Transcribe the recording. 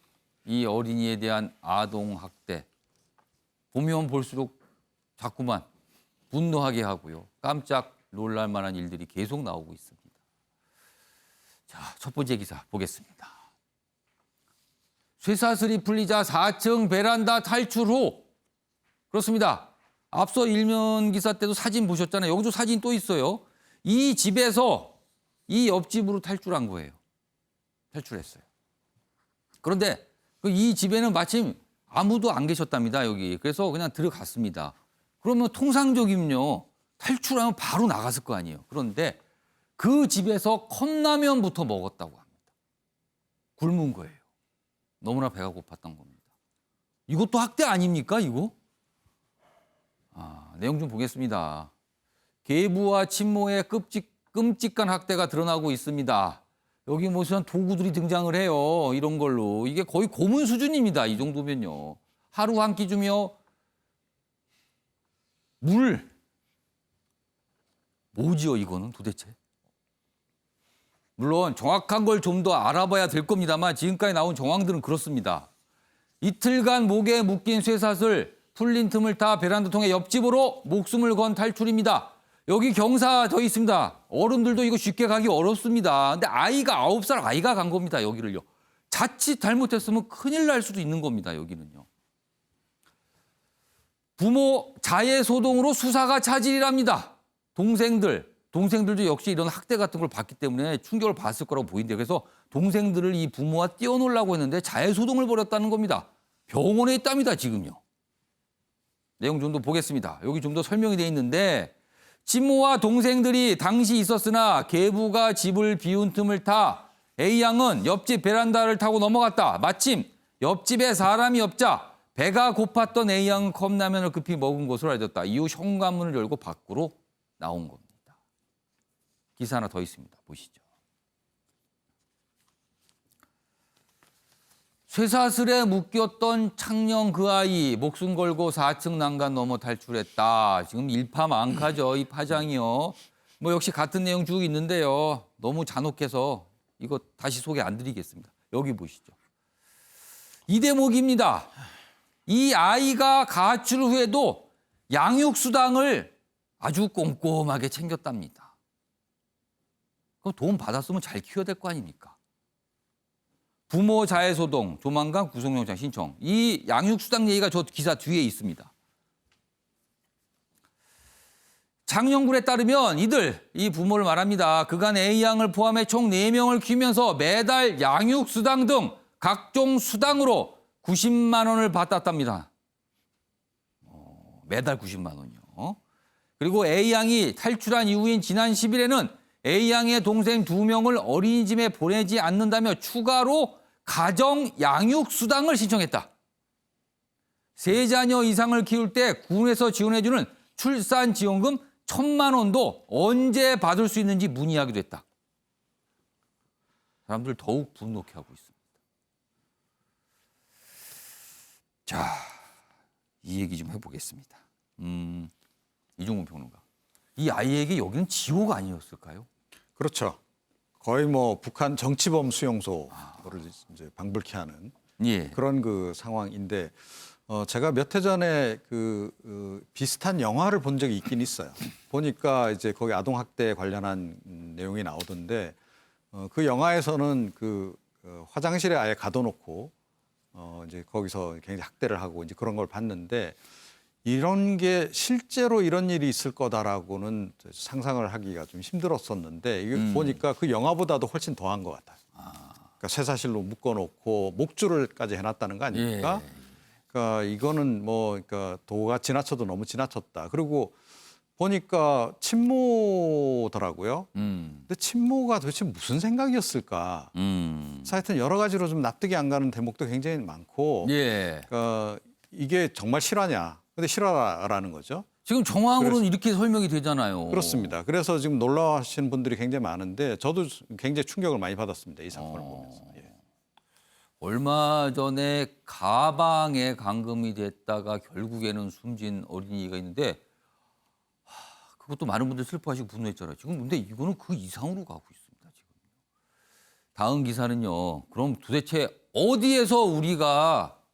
이 어린이에 대한 아동 학대. 보면 볼수록 자꾸만 분노하게 하고요. 깜짝 놀랄 만한 일들이 계속 나오고 있습니다. 자, 첫 번째 기사 보겠습니다. 쇠사슬이 풀리자 4층 베란다 탈출 후 그렇습니다. 앞서 일면 기사 때도 사진 보셨잖아요. 여기도 사진 또 있어요. 이 집에서 이 옆집으로 탈출한 거예요. 탈출했어요. 그런데 그이 집에는 마침 아무도 안 계셨답니다. 여기. 그래서 그냥 들어갔습니다. 그러면 통상적이면요. 탈출하면 바로 나갔을 거 아니에요. 그런데 그 집에서 컵라면부터 먹었다고 합니다. 굶은 거예요. 너무나 배가 고팠던 겁니다. 이것도 학대 아닙니까, 이거? 아, 내용 좀 보겠습니다. 계부와 친모의 끔찍, 끔찍한 학대가 드러나고 있습니다. 여기 무슨 도구들이 등장을 해요. 이런 걸로. 이게 거의 고문 수준입니다. 이 정도면요. 하루 한 끼 주며 물. 뭐지요, 이거는 도대체? 물론 정확한 걸 좀 더 알아봐야 될 겁니다만 지금까지 나온 정황들은 그렇습니다. 이틀간 목에 묶인 쇠사슬 풀린 틈을 타 베란다 통해 옆집으로 목숨을 건 탈출입니다. 여기 경사 더 있습니다. 어른들도 이거 쉽게 가기 어렵습니다. 근데 아이가 아홉 살 아이가 간 겁니다. 여기를요. 자칫 잘못했으면 큰일 날 수도 있는 겁니다. 여기는요. 부모 자해 소동으로 수사가 차질이랍니다. 동생들, 동생들도 역시 이런 학대 같은 걸 봤기 때문에 충격을 받았을 거라고 보인대요. 그래서 동생들을 이 부모와 띄워놓으려고 했는데 자해 소동을 벌였다는 겁니다. 병원에 있답니다, 지금요. 내용 좀 더 보겠습니다. 여기 좀 더 설명이 돼 있는데 친모와 동생들이 당시 있었으나 계부가 집을 비운 틈을 타 A 양은 옆집 베란다를 타고 넘어갔다. 마침 옆집에 사람이 없자 배가 고팠던 A 양은 컵라면을 급히 먹은 것으로 알려졌다. 이후 현관문을 열고 밖으로 나온 겁니다. 기사 하나 더 있습니다. 보시죠. 쇠사슬에 묶였던 창녕 그 아이 목숨 걸고 4층 난간 넘어 탈출했다. 지금 일파만파죠. 이 파장이요. 뭐 역시 같은 내용 쭉 있는데요. 너무 잔혹해서 이거 다시 소개 안 드리겠습니다. 여기 보시죠. 이 대목입니다. 이 아이가 가출 후에도 양육수당을 아주 꼼꼼하게 챙겼답니다. 그럼 돈 받았으면 잘 키워야 될 거 아닙니까? 부모 자해 소동, 조만간 구속영장 신청. 이 양육수당 얘기가 저 기사 뒤에 있습니다. 장영굴에 따르면 이들, 이 부모를 말합니다. 그간 A양을 포함해 총 4명을 키우면서 매달 양육수당 등 각종 수당으로 90만 원을 받았답니다. 어, 매달 90만 원이요. 그리고 A양이 탈출한 이후인 지난 10일에는 A양의 동생 두명을 어린이집에 보내지 않는다며 추가로 가정 양육 수당을 신청했다. 세 자녀 이상을 키울 때 군에서 지원해주는 출산 지원금 천만 원도 언제 받을 수 있는지 문의하기도 했다. 사람들 더욱 분노케 하고 있습니다. 자, 이 얘기 좀 해보겠습니다. 음, 이종훈 평론가. 이 아이에게 여기는 지옥 아니었을까요? 그렇죠. 거의 뭐 북한 정치범 수용소를 이제 방불케 하는 예. 그런 그 상황인데 어 제가 몇 해 전에 그 어, 비슷한 영화를 본 적이 있긴 있어요. 보니까 이제 거기 아동 학대 관련한 음, 내용이 나오던데 어, 그 영화에서는 그 어, 화장실에 아예 가둬놓고 어 이제 거기서 굉장히 학대를 하고 이제 그런 걸 봤는데 이런 게 실제로 이런 일이 있을 거다라고는 상상을 하기가 좀 힘들었었는데 이게 음. 보니까 그 영화보다도 훨씬 더한 것 같아요. 그러니까 쇠사실로 묶어놓고 목줄을까지 해놨다는 거 아닙니까? 예. 그러니까 이거는 뭐 그러니까 도가 지나쳐도 너무 지나쳤다. 그리고 보니까 친모더라고요. 음, 근데 친모가 도대체 무슨 생각이었을까? 음. 하여튼 여러 가지로 좀 납득이 안 가는 대목도 굉장히 많고 예. 그러니까 이게 정말 실화냐? 근데 실화라는 거죠. 지금 정황으로는 이렇게 설명이 되잖아요. 그렇습니다. 그래서 지금 놀라시는 분들이 굉장히 많은데 저도 굉장히 충격을 많이 받았습니다. 이 사건을 어. 보면서. 예. 얼마 전에 가방에 감금이 됐다가 결국에는 숨진 어린이가 있는데 하, 그것도 많은 분들 슬퍼하시고 분노했잖아요. 지금 근데 이거는 그 이상으로 가고 있습니다. 지금 다음 기사는요. 그럼 도대체 어디에서 우리가